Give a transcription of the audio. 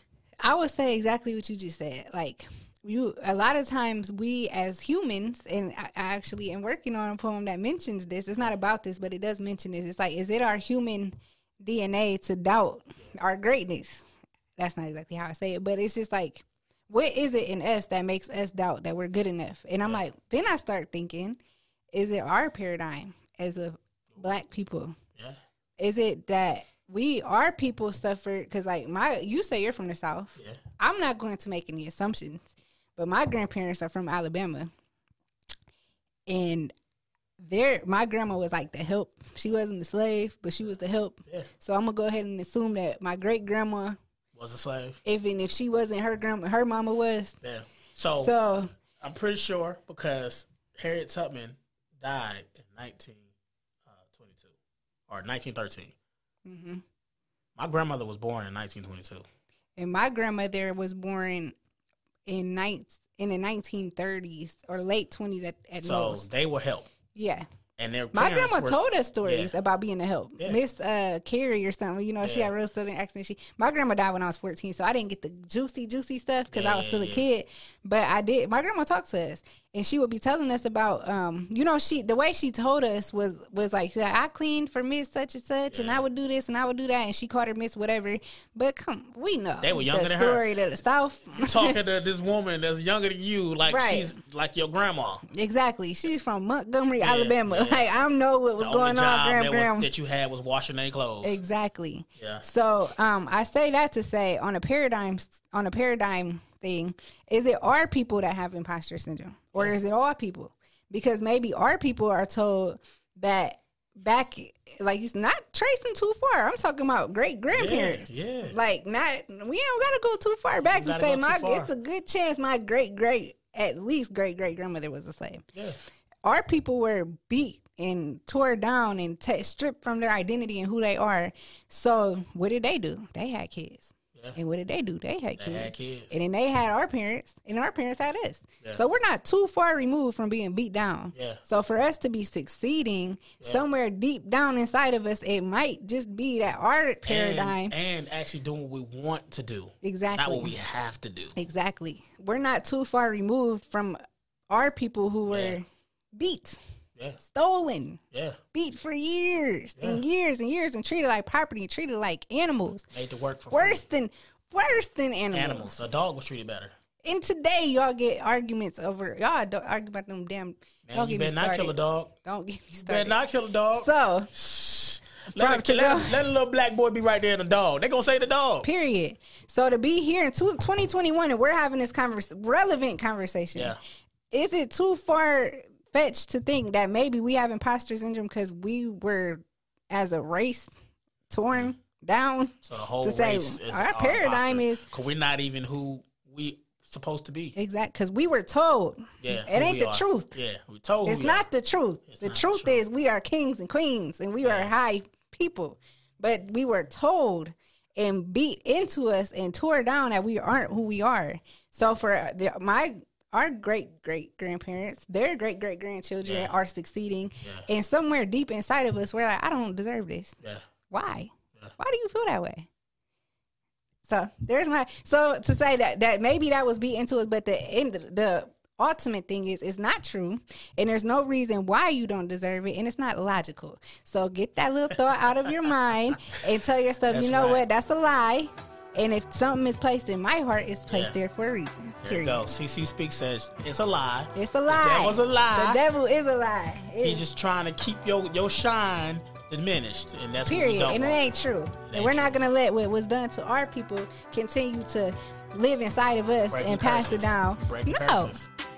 I would say exactly what you just said. Like you, a lot of times we as humans, and I, I actually am working on a poem that mentions this. It's not about this, but it does mention this. It's like, is it our human DNA to doubt our greatness? That's not exactly how I say it, but it's just like, what is it in us that makes us doubt that we're good enough? And I'm like, then I start thinking, is it our paradigm as a black people? Yeah, Is it that we are people suffered? Because like my, you say you're from the south. yeah, I'm not going to make any assumptions, but my grandparents are from Alabama, and their my grandma was like the help. She wasn't a slave, but she was the help. yeah. So I'm gonna go ahead and assume that my great grandma, Was a slave. even if she wasn't her grandma, her mama was. Yeah. So, So I'm pretty sure because Harriet Tubman died in 1922 or 1913. mhm. My grandmother was born in 1922. and my grandmother was born in ninth in the 1930s or late 20s at, at So most. they were helped. Yeah, and their My parents grandma were- told us stories Yeah. about being a help. Yeah. Miss uh, Carrie or something. You know, she Yeah. had real southern accent. She my grandma died when I was fourteen, so I didn't get the juicy, juicy stuff because I was Yeah, still a yeah. kid. But I did. My grandma talked to us, and she would be telling us about, um, you know, she the way she told us was was like, I cleaned for Miss such and such, and I would do this and I would do that, and she called her Miss whatever. But come, we know They were younger the than her. story to the south. talking to this woman that's younger than you, like Right. she's like your grandma. exactly. She's from Montgomery, Alabama. Like I don't know what was The going only on, job Graham. that, Graham. was, that you had was washing their clothes. Exactly. Yeah. So um, I say that to say on a paradigm on a paradigm thing, is it our people that have imposter syndrome, or is it all people? Because maybe our people are told that back, like it's not tracing too far. I'm talking about great grandparents. yeah. Like not, we don't gotta go too far back to gotta say go too my. far. It's a good chance my great great at least great great grandmother was a slave yeah. our people were beat and tore down and t- stripped from their identity and who they are. So what did they do? They had kids. Yeah. And what did they do? They had They kids. had kids. And then they had our parents, and our parents had us. Yeah. So we're not too far removed from being beat down. Yeah. So for us to be succeeding somewhere deep down inside of us, it might just be that our And- paradigm. And, actually doing what we want to do. exactly. Not what we have to do. exactly. We're not too far removed from our people who were Yeah. beat, Yeah. stolen, Yeah. beat for years and years and years and treated like property, treated like animals. Made to work for free. Worse than worse than animals. animals. A dog was treated better. And today y'all get arguments over y'all don't argue about them damn Man, don't you get me better not started. kill a dog. Don't get me started. Better not kill a dog. so let, from a, let, let a little black boy be right there in the dog. They gonna say the dog. period. So to be here in two- 2021 and we're having this convers- relevant conversation. Yeah. Is it too far fetched to think that maybe we have imposter syndrome because we were as a race torn Mm. down? So the whole to say, race is our paradigm is- because we're not even who we supposed to be. Exact, because we were told. Yeah, it who ain't we the are. truth. Yeah, we told It's we are. not the truth. the not the truth is we are kings and queens, and we are high people. But we were told and beat into us and tore down that we aren't who we are. So for uh, the, my our great great grandparents, their great great grandchildren Yeah. are succeeding, Yeah. and somewhere deep inside of us, we're like, I don't deserve this. Yeah. Why? Yeah. Why do you feel that way? So there's my so to say that that maybe that was beat into it, but the end the ultimate thing is it's not true, and there's no reason why you don't deserve it, and it's not logical. So get that little thought out of your mind and tell yourself, That's you know right. what, that's a lie. And if something is placed in my heart, it's placed Yeah. there for a reason. There Period. you go. CC Speak says it's a lie. It's a lie. devil's a lie. The devil is a lie. He's It's just trying to keep your your shine diminished, and that's period. what we And it don't ain't true. and ain't we're not gonna let what was done to our people continue to live inside of us Breaking and pass curses. it down. You breaking no. curses.